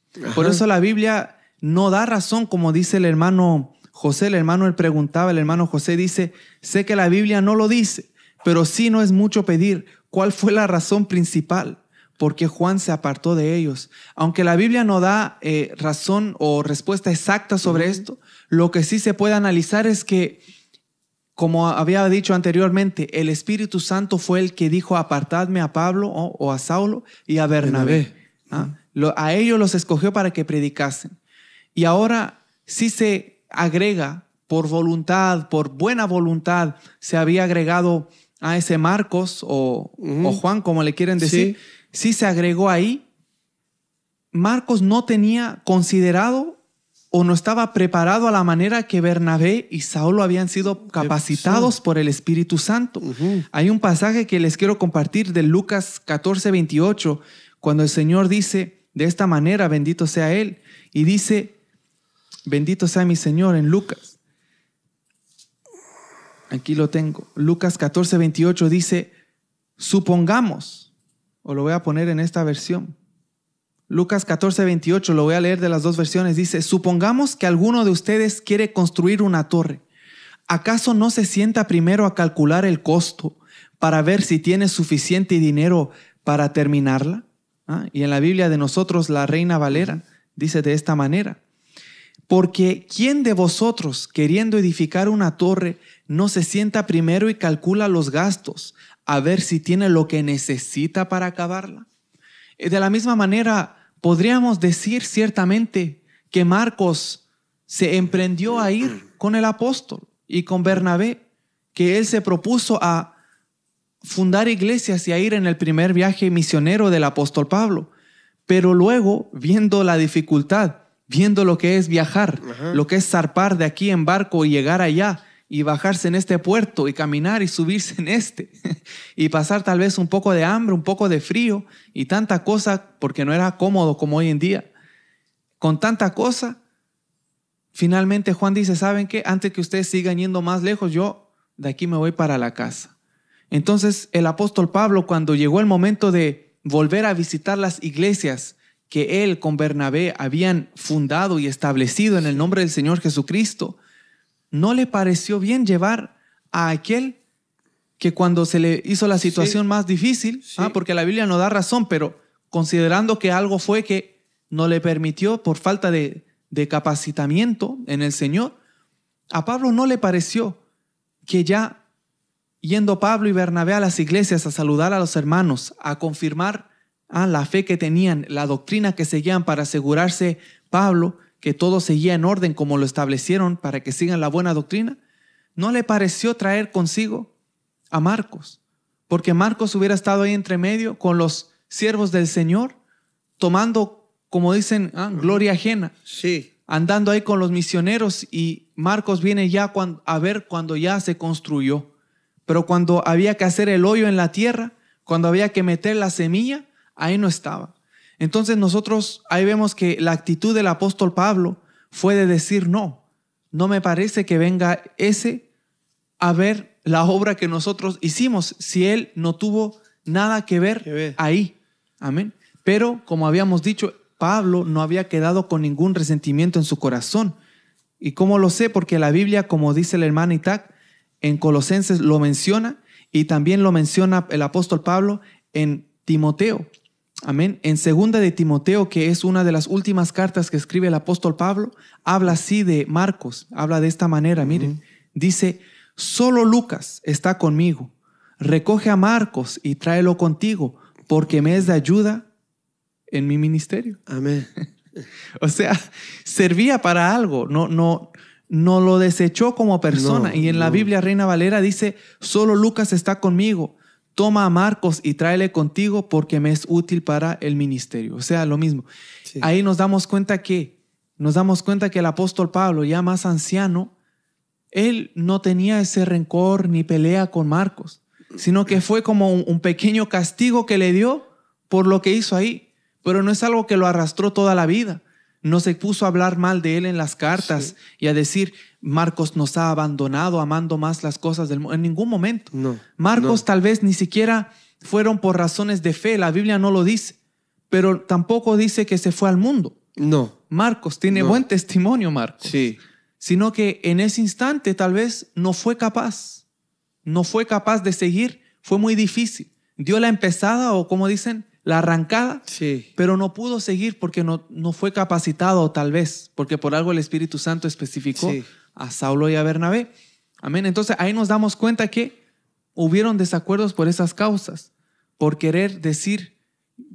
Por eso la Biblia no da razón, como dice el hermano José, el hermano él preguntaba, el hermano José dice, sé que la Biblia no lo dice, pero sí no es mucho pedir. ¿Cuál fue la razón principal? Porque Juan se apartó de ellos. Aunque la Biblia no da eh, razón o respuesta exacta sobre esto, lo que sí se puede analizar es que, como había dicho anteriormente, el Espíritu Santo fue el que dijo apartadme a Pablo o, a Saulo y a Bernabé. ¿ah? a ellos los escogió para que predicasen. Y ahora sí se agrega por voluntad, por buena voluntad, se había agregado a ese Marcos o, Juan, como le quieren decir, sí. se agregó ahí. Marcos no tenía considerado o no estaba preparado a la manera que Bernabé y Saulo habían sido capacitados por el Espíritu Santo. Hay un pasaje que les quiero compartir de Lucas 14, 28, cuando el Señor dice de esta manera, bendito sea Él, y dice, Bendito sea mi Señor en Lucas. Aquí lo tengo. Lucas 14, 28 dice, supongamos, o lo voy a poner en esta versión. Lucas 14, 28, lo voy a leer de las dos versiones. Dice, supongamos que alguno de ustedes quiere construir una torre. ¿Acaso no se sienta primero a calcular el costo para ver si tiene suficiente dinero para terminarla? Ah, y en la Biblia de nosotros, la Reina Valera dice de esta manera, porque ¿quién de vosotros, queriendo edificar una torre, no se sienta primero y calcula los gastos a ver si tiene lo que necesita para acabarla? Eh, de la misma manera, podríamos decir ciertamente que Marcos se emprendió a ir con el apóstol y con Bernabé, que él se propuso a fundar iglesias y a ir en el primer viaje misionero del apóstol Pablo. Pero luego, viendo la dificultad, viendo lo que es viajar, lo que es zarpar de aquí en barco y llegar allá y bajarse en este puerto y caminar y subirse en este y pasar tal vez un poco de hambre, un poco de frío y tanta cosa porque no era cómodo como hoy en día. Con tanta cosa, finalmente Juan dice, ¿saben qué? Antes que ustedes sigan yendo más lejos, yo de aquí me voy para la casa. Entonces el apóstol Pablo, cuando llegó el momento de volver a visitar las iglesias, que él con Bernabé habían fundado y establecido en el nombre del Señor Jesucristo, no le pareció bien llevar a aquel que cuando se le hizo la situación más difícil, ah, porque la Biblia no da razón, pero considerando que algo fue que no le permitió por falta de, de capacitamiento en el Señor, a Pablo no le pareció que ya yendo Pablo y Bernabé a las iglesias a saludar a los hermanos, a confirmar ah, la fe que tenían, la doctrina que seguían para asegurarse Pablo que todo seguía en orden como lo establecieron para que sigan la buena doctrina, no le pareció traer consigo a Marcos, porque Marcos hubiera estado ahí entre medio con los siervos del Señor, tomando, como dicen, ah, gloria ajena. Sí. Andando ahí con los misioneros y Marcos viene ya a ver cuando ya se construyó. Pero cuando había que hacer el hoyo en la tierra, cuando había que meter la semilla, ahí no estaba. Entonces nosotros ahí vemos que la actitud del apóstol Pablo fue de decir, no, no me parece que venga ese a ver la obra que nosotros hicimos si él no tuvo nada que ver, ahí. Amén. Pero como habíamos dicho, Pablo no había quedado con ningún resentimiento en su corazón. ¿Y cómo lo sé? Porque la Biblia, como dice el hermano Itac, en Colosenses lo menciona y también lo menciona el apóstol Pablo en Timoteo. Amén. En segunda de Timoteo, que es una de las últimas cartas que escribe el apóstol Pablo, habla así de Marcos, habla de esta manera, miren, dice, solo Lucas está conmigo, recoge a Marcos y tráelo contigo, porque me es de ayuda en mi ministerio. Amén. o sea, servía para algo, no, no, no lo desechó como persona. y en la Biblia Reina Valera dice, solo Lucas está conmigo toma a Marcos y tráele contigo porque me es útil para el ministerio. O sea, lo mismo. Ahí nos damos cuenta que, nos damos cuenta que el apóstol Pablo, ya más anciano, él no tenía ese rencor ni pelea con Marcos, sino que fue como un, pequeño castigo que le dio por lo que hizo ahí. pero no es algo que lo arrastró toda la vida. No se puso a hablar mal de él en las cartas y a decir, Marcos nos ha abandonado amando más las cosas del mundo. En ningún momento. No, Marcos tal vez ni siquiera fueron por razones de fe. La Biblia no lo dice. Pero tampoco dice que se fue al mundo. No. Marcos tiene No. buen testimonio, Marcos. Sí. Sino que en ese instante tal vez no fue capaz. No fue capaz de seguir. Fue muy difícil. Dio la empezada o como dicen, la arrancada Sí. pero no pudo seguir porque no, no fue capacitado tal vez, porque por algo el Espíritu Santo especificó Sí. a Saulo y a Bernabé. Amén. Entonces ahí nos damos cuenta que hubieron desacuerdos por esas causas, por querer decir,